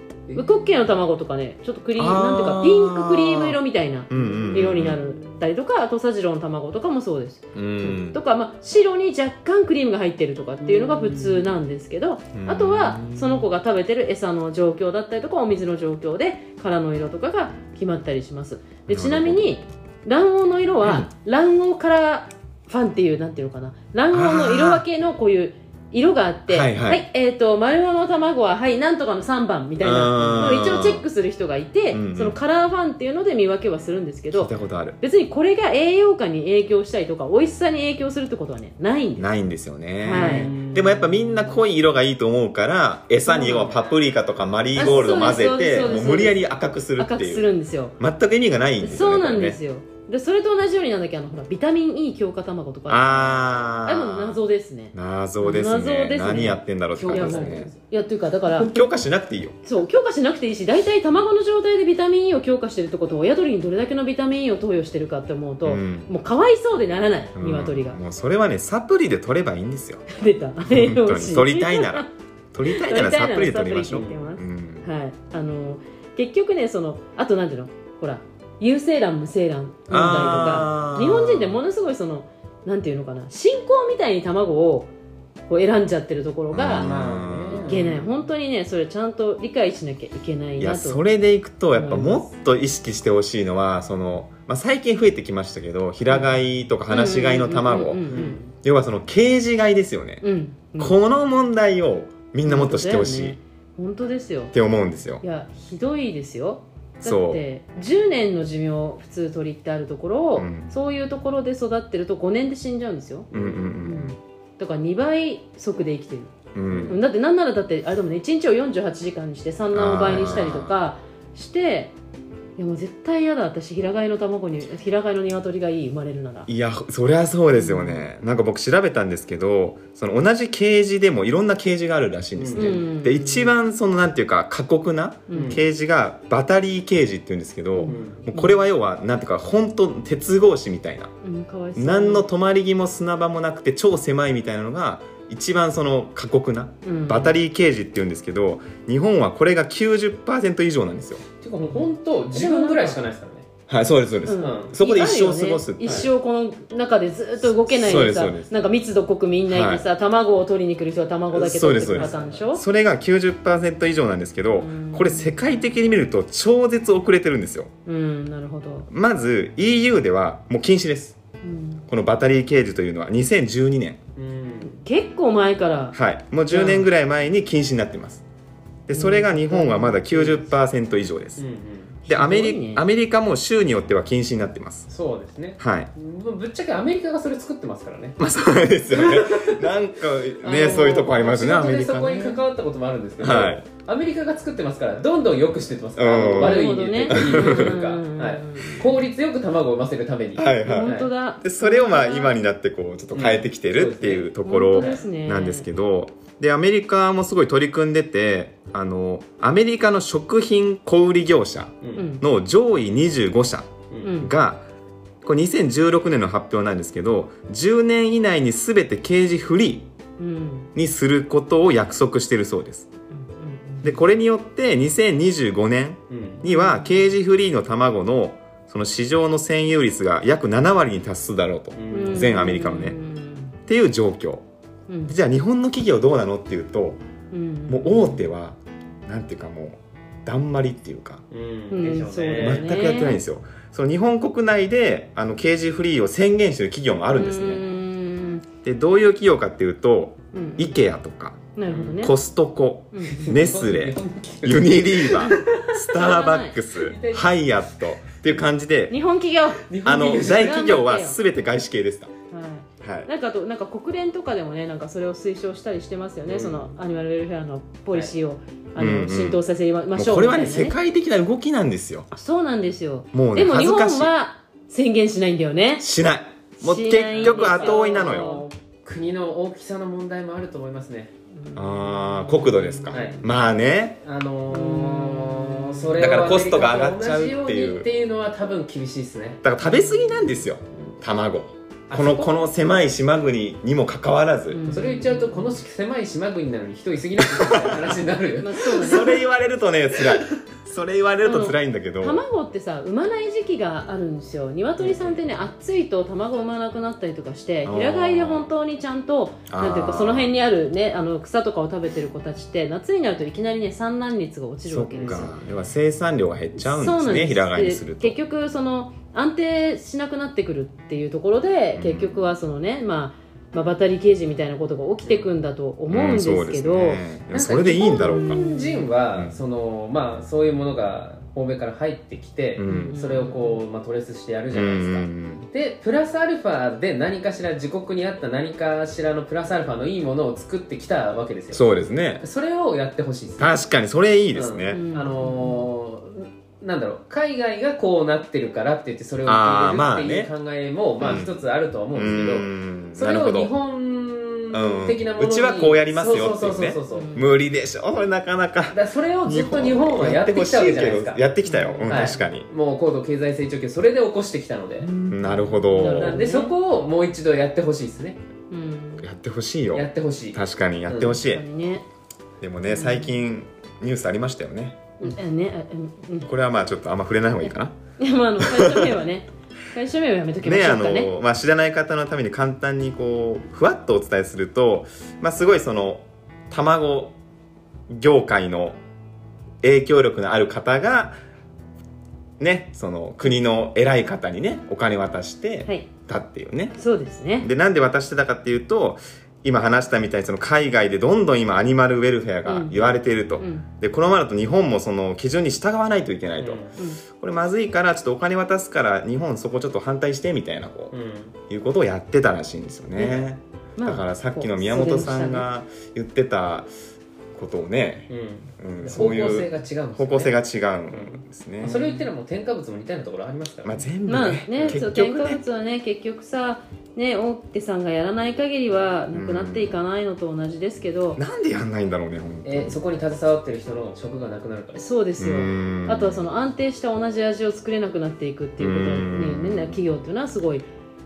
えウコッケイの卵とかねちょっとクリームあーなんていうかピンククリーム色みたいなうんうんうん色になるったりとかあとサジロの卵とかもそうですうんとか、まあ、白に若干クリームが入ってるとかっていうのが普通なんですけどうんあとはその子が食べてる餌の状況だったりとかお水の状況で殻の色とかが決まったりしますでちなみに卵黄の色は卵黄からファンっていうなんていうのかな卵黄の色分けのこういう色があってはいはいえっ、と丸和の卵ははいなんとかの3番みたいなうんのを一応チェックする人がいて、うんうんそのカラーファンっていうので見分けはするんですけ聞いどたことある別にこれが栄養価に影響したりとか美味しさに影響するってことはねないんですないんですよね、はいでもやっぱみんな濃い色がいいと思うから餌に要はパプリカとかマリーゴールド混ぜてあそうですそうですもう無理やり赤くするって赤くすいうるんですよ全く意味がないんですよそねうなんでよすよでそれと同じようになんだっけあのほらビタミン E 強化卵とかああーれも謎ですね謎ですね謎ですね何やってんだろうって感強じ化ですされてるんねですよいやというかだから強化しなくていいよそう強化しなくていいし大体卵の状態でビタミン E を強化してるってことは親鳥にどれだけのビタミン E を投与してるかって思うと、うんもうかわいそうでならないうん鶏が、 もうそれはねサプリで取ればいいんですよ出た本当 に取りたいなら取りたいならサプリで取り取りままししょょうう、うん、はいあの結局ねそのあとなんていうのほら有精卵無精卵問題とかあー日本人ってものすごいそのなんていうのかな信仰みたいに卵をこう選んじゃってるところが、うんいけない本当にねそれちゃんと理解しなきゃいけないいやなとそれでいくとやっぱ思いますもっと意識してほしいのはその、まあ、最近増えてきましたけど平飼いとか放し飼いのう卵ん要はそのケージ飼いですよね、うんうんうんこの問題をみんなもっと知ってほしそうだいっよね本当ですよて思うんですよいやひどいですよだっそうて10年の寿命普通鳥ってあるところを、うんそういうところで育ってると5年で死んじゃうんですよ、うんうんだから2倍速で生きてる、うんうんだってなんならだってあれでもね1日を48時間にして産卵を倍にしたりとかしていやもう絶対嫌だ私平飼いの卵に平飼いの鶏がいい生まれるならいやそりゃそうですよね、なんか僕調べたんですけどその同じケージでもいろんなケージがあるらしいんですね、うんで一番そのなんていうか過酷なうんケージがバタリーケージっていうんですけど、うんもうこれは要はなんていうか本当鉄格子みたいなうんかわいそう何の泊まり木も砂場もなくて超狭いみたいなのが一番その過酷なうんバタリーケージっていうんですけど日本はこれが90%以上なんですよていうかもう本当10分ぐらいしかないですからねはいそうですそうです、うんそこで一生過ごすいあるよね一生この中でずっと動けないでそうさですそうですなんか密度濃くみんないてさ、卵を取りに来る人は卵だけ取ってくるパターンでしょそれが90%以上なんですけどうんこれ世界的に見ると超絶遅れてるんですようんなるほど、まず EU ではもう禁止ですうんこのバタリーケージというのは2012年うん結構前からはいもう10年ぐらい前に禁止になってますでそれが日本はまだ90%以上でうすんうんでアメすごいリねアメリカも州によっては禁止になってますそうですねはいぶぶっちゃけアメリカがそれ作ってますからねまあそうですよねなんかねあのそういうとこありますねアメリ仕カ事でそこにね関わったこともあるんですけど、はいアメリカが作ってますからどんどん良くしてってますから、うん悪い意なるほ味でどねいい意味と いうか、うんうんうんはい、効率よく卵を産ませるために、はいはい本当だでそれをまあ今になってこうちょっと変えてきてるっていうところ本当ですねなんですけどでアメリカもすごい取り組んでてあのアメリカの食品小売業者ううんんの上位25社うんうんがこれ2016年の発表なんですけど10年以内に全てケージフリうんうんーにすることを約束してるそうですうんでこれによって2025年うんにはケージフリーの卵のその市場の占有率が約7割に達するだろうと、っうん全アメリカのねうんていう状況うんじゃあ日本の企業どうなのっていうとうんもう大手はなんていうかもうだんまりっていうかうんうんでしょうねそうだよ全ねくやってないんですよ、その日本国内であのケージフリーを宣言してる企業もあるんですね、うんでどういう企業かっていうとうん、 IKEA とかなるほどねコストコうんネス レユニリーバスターバックスハイアットっていう感じで日本企業、はあの知らん大企業は全て外資系でしたい、はいなんかあとなんか国連とかでもねなんかそれを推奨したりしてますよね、うんそのアニマルウェルフェアのポリシーを、あのうんうん浸透させまもうしょうこれはねみたい世な界的な動きなんですよそうなんですよもうねでも恥日ず本かしいは宣言しないんだよねしないもうしない結局後追いなのんですよ国の大きさの問題もあると思いますねあー国土ですか、はいまあねあのー、それだからをコストが上がっちゃうっていうアメリカと同じよにっていうのは多分厳しいですねだから食べ過ぎなんですよ卵このこの狭い島国にもかかわらず、うんそれ言っちゃうとこの狭い島国なのに人いすぎないみたいな話になるよまあそうだそねれ言われるとね 辛いそれ言われると辛いんだけど卵ってさ産まない時期があるんですよ鶏さんってね暑いと卵産まなくなったりとかしてあー平飼いで本当にちゃんとあーなんていうかその辺にあるねあの草とかを食べてる子たちって夏になるといきなりね産卵率が落ちるそわっけですよか要は生産量が減っちゃうんですそうねなん平飼いにすると結局その安定しなくなってくるっていうところで、うん結局はそのね、まあ、まあバタリー刑事みたいなことが起きてくんだと思うんですうけど、そうですねでもそれでいいんだろうかな日本人は、うんそのまあそういうものが欧米から入ってきて、うんそれをこう、まあ、トレースしてやうるんじゃないですか、でプラスアルファで何かしら自国にあった何かしらのプラスアルファのいいものを作ってきたわけですよそうですねそれをやってほしいですね確かにそれいいですね、うんあのーなんだろう海外がこうなってるからって言ってそれを受あーまあけ入れねるっていう考えもまあうん一つあるとは思ううんんですけど、そなれるほを日ど本的なものに、うんうちはこうやりますよっていうねそうそうそうそうそううん無理でしょこれなかなかだからそれをずっと日本はやってきたわけじゃないですやってほしいけかどやってきたよ、うんはい確かにもう高度経済成長期をそれで起こしてきたので、なるほどなるほなどんでそこをもう一度やってほしいですねうんやってほしいよやってほしい確かにやってほしい、確かにねでもね最近ニュースありましたよねうんあねあうんうんこれはまあちょっとあんま触れない方がいいかな、いやまああの会社名 はね会社名はやめときまねしょあうかねのまあ、知らない方のために簡単にこうふわっとお伝えすると、まあ、すごいその卵業界の影響力のある方が、ね、その国の偉い方にねお金渡してはいたっていうね。そうですねでなんで渡してたかっていうと今話したみたいにその海外でどんどん今アニマルウェルフェアが言われていると、うんでこのままだと日本もその基準に従わないといけないと、うこれまずいからちょっとお金渡すから日本そこちょっと反対してみたいなこううんうんいうことをやってたらしいんですよね、んまあだからさっきの宮本さんが言ってたことをね、うんうん、方そう向い性うが違うんですよね方向性が違うんですね。それを言ってるのも添加物も似たようなところありますから、まあ、全部ね,、まあね、そう結添局加ね物はね結局さね大手さんがやらない限りはなくなっていかないのと同じですけど、なんでやんないんだろうね本当えそこに携わってる人の職がなくなるからそうですよ、うんあとはその安定した同じ味を作れなくなっていくっていうことうんにね企業っていうのはすごい